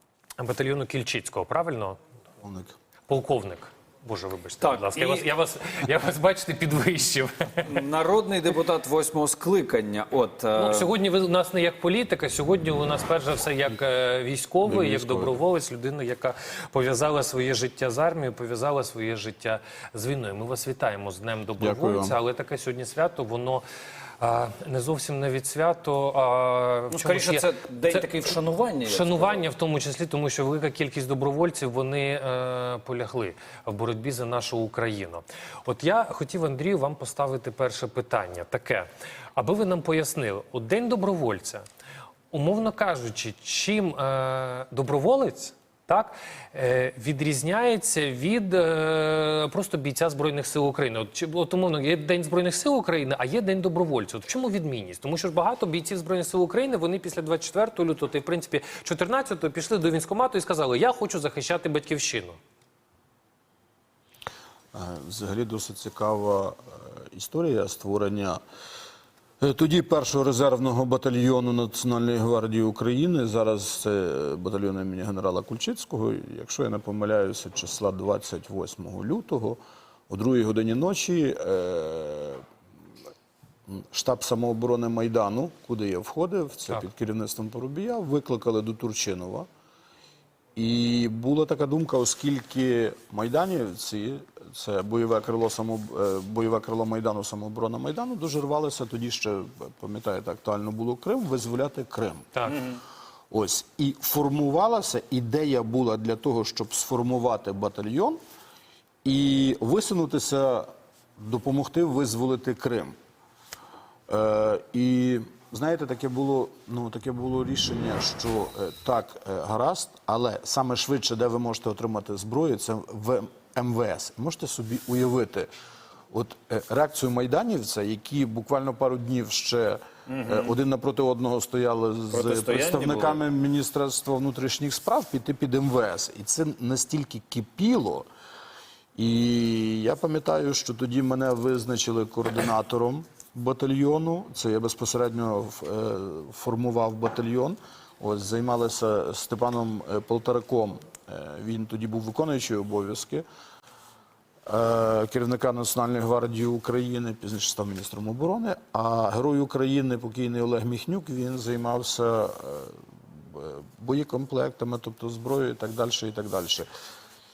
батальйону Кільчицького. Правильно? Полковник. Полковник. Боже, вибачте, Так, будь ласка. Я, вас, я, вас, я вас, бачите, підвищив. Народний депутат восьмого скликання. От е, Ну, сьогодні ви у нас не як політика, сьогодні у нас перш за все як е, військовий, як доброволець, людина, яка пов'язала своє життя з армією, пов'язала своє життя з війною. Ми вас вітаємо з Днем добровольця, але таке сьогодні свято, воно. А, не зовсім навіть свято, а ну, скоріше, це день такий вшанування. Вшанування в тому числі, тому що велика кількість добровольців вони е, полягли в боротьбі за нашу Україну. От я хотів Андрію вам поставити перше питання, таке, аби ви нам пояснили, от день добровольця, умовно кажучи, чим е, доброволець. Так е, відрізняється від е, просто бійця збройних сил України. От чи умовно є день збройних сил України, а є день добровольців. От в чому відмінність? Тому що ж багато бійців збройних сил України вони після 24 лютого, в принципі 14-го пішли до військкомату і сказали: Я хочу захищати батьківщину. Е, Взагалі досить цікава історія створення тоді першого резервного батальйону Національної гвардії України. Зараз це батальйон імені генерала Кульчицького. Якщо я не помиляюся, числа 28 лютого о 2 годині ночі е, штаб самооборони Майдану, куди я входив, це під керівництвом Порубія, викликали до Турчинова. І була така думка, оскільки майданівці, це бойове крило само, е, бойове крило Майдану, самооборона Майдану, дуже рвалися тоді ще, пам'ятаєте, актуально було Крим, визволяти Крим. Так Ось і формувалася ідея була для того, щоб сформувати батальйон і висунутися, допомогти визволити Крим. Е, і знаєте, таке було, ну, таке було рішення, що е, так, е, гаразд, але саме швидше, де ви можете отримати зброю, це в МВС. Можете собі уявити, от е, реакцію майданівця, які буквально пару днів ще е, один напроти одного стояли з Протистояння представниками Міністерства внутрішніх справ, піти під МВС. І це настільки кипіло. І я пам'ятаю, що тоді мене визначили координатором батальйону. Це я безпосередньо е, формував батальйон. Ось займалися Степаном е, Полтараком. Е, Він тоді був виконуючий обов'язки керівника Національної гвардії України, пізніше став міністром оборони. А герой України, покійний Олег Міхнюк, він займався боєкомплектами, тобто зброєю і так далі. І так далі.